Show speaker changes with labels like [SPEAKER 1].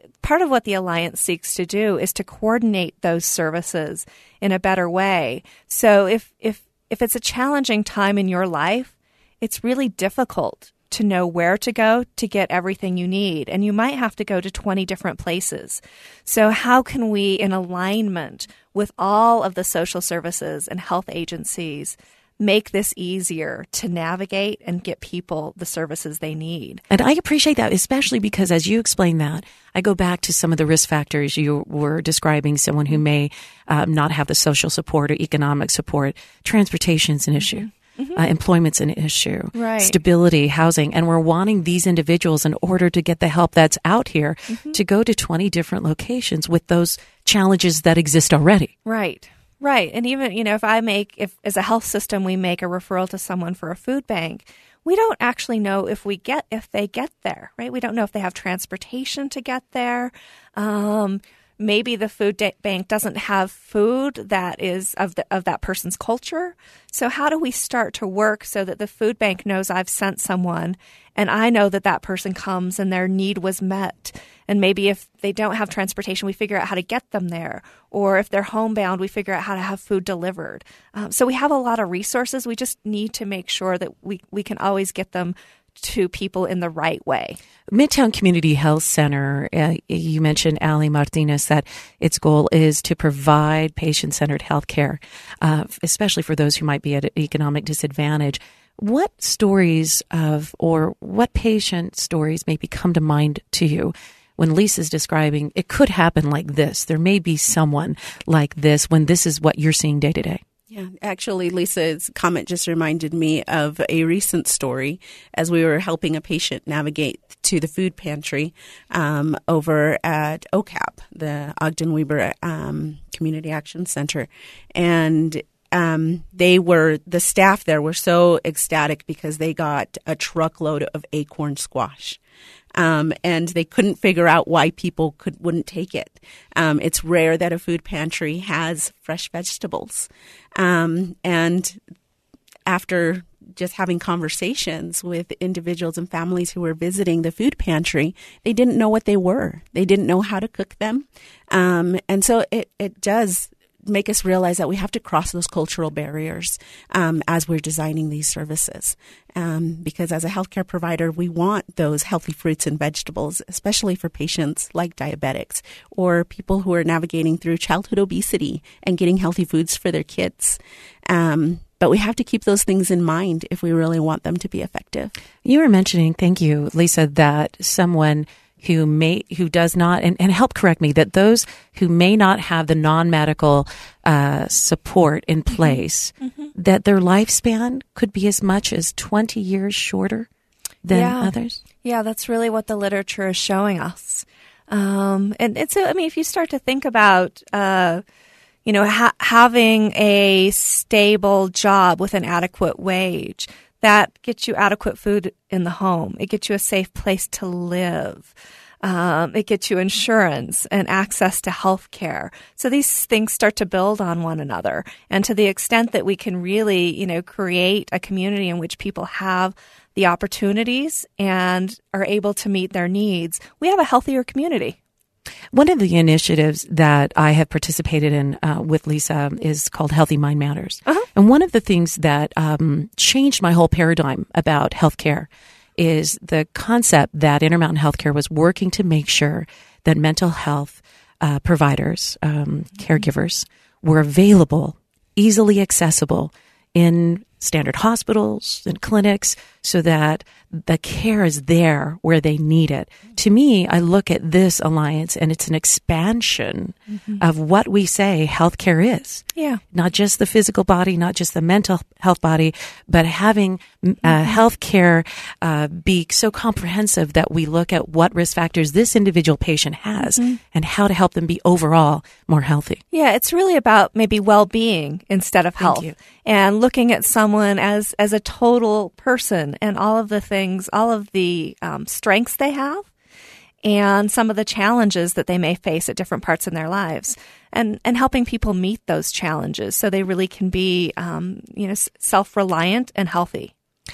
[SPEAKER 1] part of what the Alliance seeks to do is to coordinate those services in a better way. So if, if if it's a challenging time in your life, it's really difficult to know where to go to get everything you need. And you might have to go to 20 different places. So, how can we, in alignment with all of the social services and health agencies, make this easier to navigate and get people the services they need.
[SPEAKER 2] And I appreciate that, especially because as you explain that, I go back to some of the risk factors you were describing someone who may um, not have the social support or economic support. Transportation's an issue. Mm-hmm. Uh, employment's an issue,
[SPEAKER 1] right.
[SPEAKER 2] stability, housing, and we're wanting these individuals in order to get the help that's out here mm-hmm. to go to 20 different locations with those challenges that exist already.
[SPEAKER 1] Right. Right. And even, you know, if I make, if as a health system, we make a referral to someone for a food bank, we don't actually know if we get, if they get there, right? We don't know if they have transportation to get there. Um, maybe the food bank doesn't have food that is of the, of that person's culture. So how do we start to work so that the food bank knows I've sent someone and I know that that person comes and their need was met. And maybe if they don't have transportation, we figure out how to get them there. Or if they're homebound, we figure out how to have food delivered. Um, so we have a lot of resources. We just need to make sure that we, we can always get them to people in the right way.
[SPEAKER 2] Midtown Community Health Center, uh, you mentioned Ali Martinez that its goal is to provide patient centered health care, uh, especially for those who might be at an economic disadvantage. What stories of, or what patient stories maybe come to mind to you when Lisa's describing it could happen like this? There may be someone like this when this is what you're seeing day to day.
[SPEAKER 3] Yeah, actually, Lisa's comment just reminded me of a recent story as we were helping a patient navigate to the food pantry um, over at OCAP, the Ogden Weber um, Community Action Center. And um, they were, the staff there were so ecstatic because they got a truckload of acorn squash um, and they couldn't figure out why people could wouldn't take it. Um, it's rare that a food pantry has fresh vegetables, um, and after just having conversations with individuals and families who were visiting the food pantry, they didn't know what they were. They didn't know how to cook them, um, and so it it does make us realize that we have to cross those cultural barriers um, as we're designing these services. Um, because as a healthcare provider, we want those healthy fruits and vegetables, especially for patients like diabetics or people who are navigating through childhood obesity and getting healthy foods for their kids. Um, but we have to keep those things in mind if we really want them to be effective.
[SPEAKER 2] You were mentioning, thank you, Lisa, that someone who may who does not and, and help correct me that those who may not have the non-medical uh, support in mm-hmm. place mm-hmm. that their lifespan could be as much as 20 years shorter than
[SPEAKER 1] yeah.
[SPEAKER 2] others
[SPEAKER 1] yeah that's really what the literature is showing us Um, and it's, i mean, if you start to think about, uh, you know, ha- having a stable job with an adequate wage, that gets you adequate food in the home. It gets you a safe place to live. Um, it gets you insurance and access to health care. So these things start to build on one another. And to the extent that we can really, you know, create a community in which people have the opportunities and are able to meet their needs, we have a healthier community.
[SPEAKER 2] One of the initiatives that I have participated in uh, with Lisa is called Healthy Mind Matters. Uh-huh. And one of the things that um, changed my whole paradigm about healthcare is the concept that Intermountain Healthcare was working to make sure that mental health uh, providers, um, caregivers, were available, easily accessible in standard hospitals and clinics so that the care is there where they need it. To me, I look at this alliance and it's an expansion mm-hmm. of what we say healthcare is.
[SPEAKER 1] Yeah.
[SPEAKER 2] Not just the physical body, not just the mental health body, but having uh, mm-hmm. healthcare uh, be so comprehensive that we look at what risk factors this individual patient has mm-hmm. and how to help them be overall more healthy.
[SPEAKER 1] Yeah, it's really about maybe well-being instead of health and looking at someone as as a total person and all of the things, all of the um, strengths they have, and some of the challenges that they may face at different parts in their lives, and and helping people meet those challenges so they really can be, um, you know, self reliant and healthy.